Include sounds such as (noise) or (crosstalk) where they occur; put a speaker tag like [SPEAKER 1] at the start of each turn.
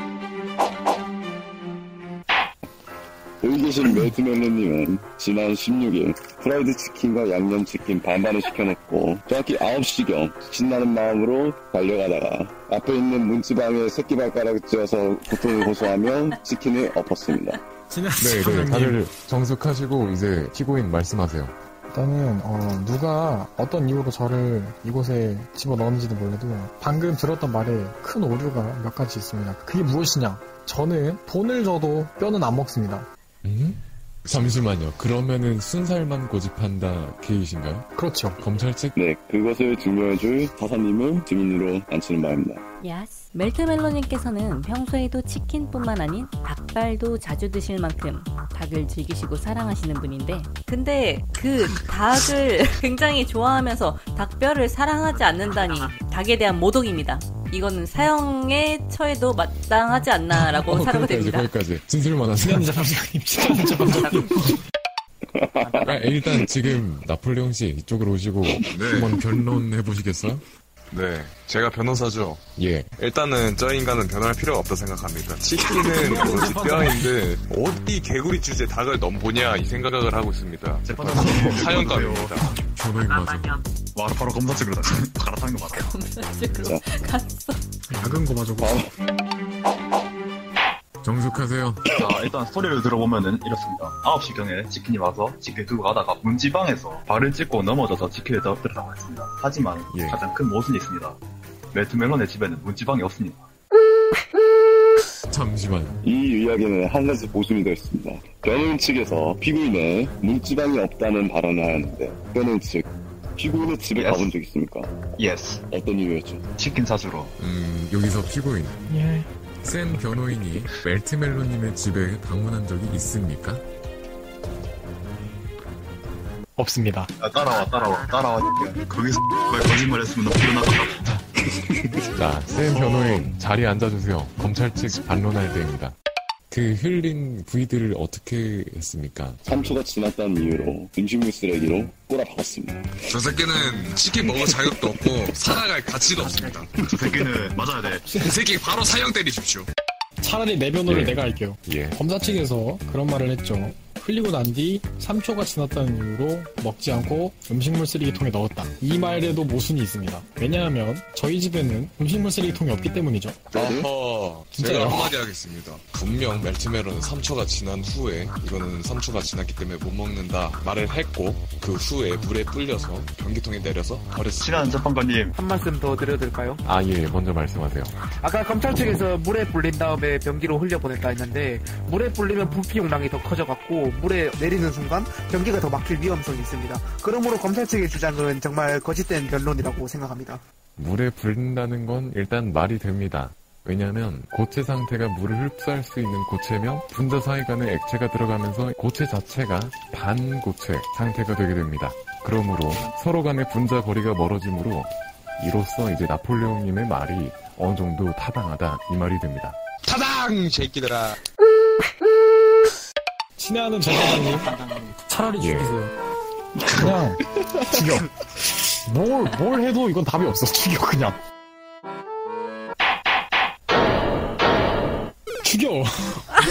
[SPEAKER 1] 여기 계신 매트멜로님은 지난 16일 프라이드 치킨과 양념치킨 반반을 시켜놓고 정확히 9시경 신나는 마음으로 달려가다가 앞에 있는 문지방에 새끼발가락을 찧어서 고통을 고소하며 치킨을 엎었습니다.
[SPEAKER 2] 지난
[SPEAKER 3] 네, 네, 다들 정숙하시고 이제 피고인 말씀하세요.
[SPEAKER 2] 일단은 어, 누가 어떤 이유로 저를 이곳에 집어넣었는지도 몰라도 방금 들었던 말에 큰 오류가 몇 가지 있습니다. 그게 무엇이냐? 저는 돈을 줘도 뼈는 안 먹습니다.
[SPEAKER 3] 음? 잠시만요. 그러면은 순살만 고집한다 케이신가요?
[SPEAKER 2] 그렇죠.
[SPEAKER 3] 검찰 측
[SPEAKER 1] 네, 그것을 증명해줄 사사님을 증인으로 앉히는 바입니다.
[SPEAKER 4] 야스. 멜트멜로님께서는 평소에도 치킨뿐만 아닌 닭발도 자주 드실 만큼 닭을 즐기시고 사랑하시는 분인데, 근데 그 닭을 (laughs) 굉장히 좋아하면서 닭뼈를 사랑하지 않는다니 닭에 대한 모독입니다. 이거는 사형에 처해도 마땅하지 않나라고
[SPEAKER 2] 아,
[SPEAKER 4] 사료가
[SPEAKER 3] 그러니까 거기까지
[SPEAKER 4] 됩니다.
[SPEAKER 3] 거기까지 진술만 하세요.
[SPEAKER 2] 재판장님, 시간 재판장님.
[SPEAKER 3] 아, 일단 지금 나폴레옹 씨 이쪽으로 오시고 한번 변론해 보시겠어요?
[SPEAKER 5] 네, 제가 변호사죠.
[SPEAKER 3] 예.
[SPEAKER 5] 일단은 저 인간은 변할 필요가 없다 생각합니다. 치킨은 오로지 뼈인데 어디 개구리 주제 닭을 넘보냐 이 생각을 하고 있습니다. (laughs) 사형감입니다.
[SPEAKER 3] 저는 맞아.
[SPEAKER 6] 와
[SPEAKER 3] (laughs)
[SPEAKER 6] 바로 검사측으로 다시 갈아타는 거 맞아
[SPEAKER 4] 검찰식으로 갔어.
[SPEAKER 2] 작은 거 마저 고
[SPEAKER 3] 어. 정숙하세요.
[SPEAKER 6] 자 일단 스토리를 들어보면은 이렇습니다 9시경에 치킨이 와서 치킨 두고 가다가 문지방에서 발을 찢고 넘어져서 치킨을 더 들어다고 했습니다 하지만
[SPEAKER 3] 예.
[SPEAKER 6] 가장 큰 모순이 있습니다 매트멜론의 집에는 문지방이 없습니다
[SPEAKER 3] 잠시만.
[SPEAKER 1] 이 이야기는 한 가지 보충이 되어 있습니다. 변호인 측에서 피고인의 문지방이 없다는 발언을 하였는데 변호인 측, 피고인의 집에
[SPEAKER 6] Yes.
[SPEAKER 1] 가본 적 있습니까?
[SPEAKER 6] 예스
[SPEAKER 1] 어떤 이유였죠?
[SPEAKER 6] 치킨 사주로
[SPEAKER 3] 음, 여기서 피고인.
[SPEAKER 2] 예.
[SPEAKER 3] 센 변호인이 멜트멜로님의 집에 방문한 적이 있습니까?
[SPEAKER 2] 없습니다.
[SPEAKER 6] 야 아, 따라와 따라와 따라와 거기서 말 거짓말 했으면 너 불어나간다고
[SPEAKER 3] 자, 센 변호인 자리에 앉아주세요. 검찰 측 반론할 때입니다. 그 흘린 부위들을 어떻게 했습니까?
[SPEAKER 1] 3초가 지났다는 이유로 음식물 쓰레기로 꼬라박았습니다.
[SPEAKER 5] 저 새끼는 치킨 먹을 자격도 없고 살아갈 가치도 없습니다.
[SPEAKER 6] 저 새끼는 맞아야 돼
[SPEAKER 5] 이 새끼 바로 사형 때리십시오.
[SPEAKER 2] 차라리 내 변호를
[SPEAKER 3] 예.
[SPEAKER 2] 내가 할게요.
[SPEAKER 3] 예.
[SPEAKER 2] 검사 측에서 그런 말을 했죠. 흘리고 난 뒤 3초가 지났다는 이유로 먹지 않고 음식물 쓰레기통에 넣었다. 이 말에도 모순이 있습니다. 왜냐하면 저희 집에는 음식물 쓰레기통이 없기 때문이죠.
[SPEAKER 5] 어허,
[SPEAKER 2] 진짜요?
[SPEAKER 5] 제가 한마디 하겠습니다. 분명 멜트메론은 3초가 지난 후에 이거는 3초가 지났기 때문에 못 먹는다 말을 했고 그 후에 물에 불려서 변기통에 내려서 버렸습니다.
[SPEAKER 6] 친한 재판관님
[SPEAKER 7] 한 말씀 더 드려도 될까요?
[SPEAKER 3] 아, 예, 먼저 말씀하세요.
[SPEAKER 7] 아까 검찰 측에서 물에 불린 다음에 변기로 흘려보냈다 했는데 물에 불리면 부피 용량이 더 커져갖고 물에 내리는 순간 변기가 더 막힐 위험성이 있습니다. 그러므로 검찰 측의 주장은 정말 거짓된 변론이라고 생각합니다.
[SPEAKER 3] 물에 불린다는 건 일단 말이 됩니다. 왜냐하면 고체 상태가 물을 흡수할 수 있는 고체며 분자 사이 간에 액체가 들어가면서 고체 자체가 반고체 상태가 되게 됩니다. 그러므로 서로 간의 분자 거리가 멀어지므로 이로써 이제 나폴레옹님의 말이 어느 정도 타당하다 이 말이 됩니다.
[SPEAKER 5] 타당! 새끼들아!
[SPEAKER 2] 친애하는 재판장님 차라리
[SPEAKER 3] 예.
[SPEAKER 2] 죽이세요. 그냥 죽여. 뭘, 뭘 해도 이건 답이 없어. 죽여, 그냥. 죽여.